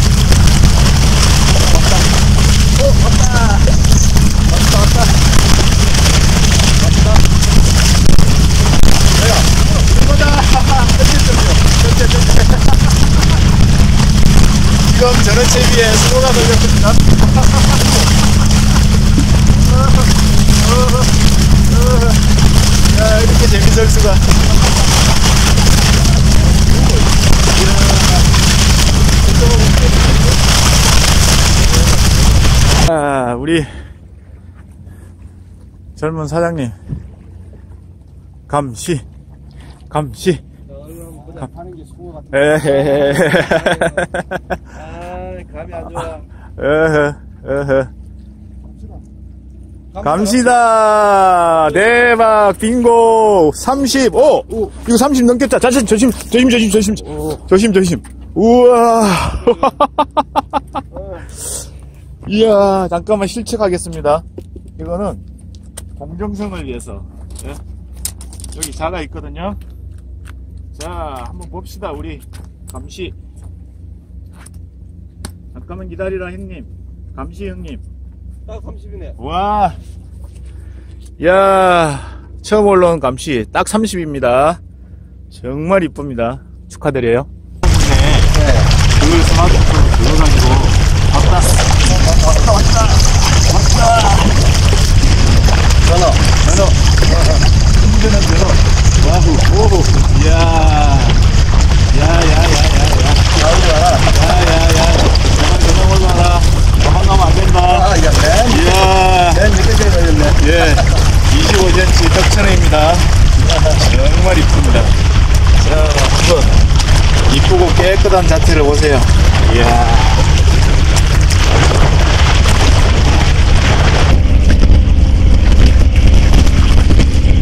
지금 전원채비에 수고가 걸렸습니다. 야, 이렇게 재밌을 수가. 아, 우리 젊은 사장님. 감시. 감시. 보다 파는 게 수고 같아. 에헤헤. 아, 감이 안 좋아. 어허, 어허. 감시다! 대박! 빙고! 35! 이거 30 넘겠다! 자신, 조심, 조심, 조심, 조심, 조심, 조심. 우와! 이야, 잠깐만 실측하겠습니다. 이거는 공정성을 위해서. 예? 여기 자가 있거든요. 자, 한번 봅시다, 우리 감시. 잠깐만 기다리라, 형님. 감시 형님. 딱 30이네. 와, 야, 처음 올라온 감시 딱 30입니다. 정말 이쁩니다. 축하드려요. 네. 그걸 스마트폰 들어가지고 왔다, 왔다, 왔다, 왔다. 전어, 전어, 힘드는 전어. 와후, 오후, 이야, 야, 야, 야, 야, 야. 야야야 저만 저만 올라라 도망가면 안 된다 아, 야, 맨, 이야 맨 늦게까지 걸렸네. 예 25cm 떡천어입니다 정말 이쁩니다 자 한번 깨끗한 자태를 보세요. 이야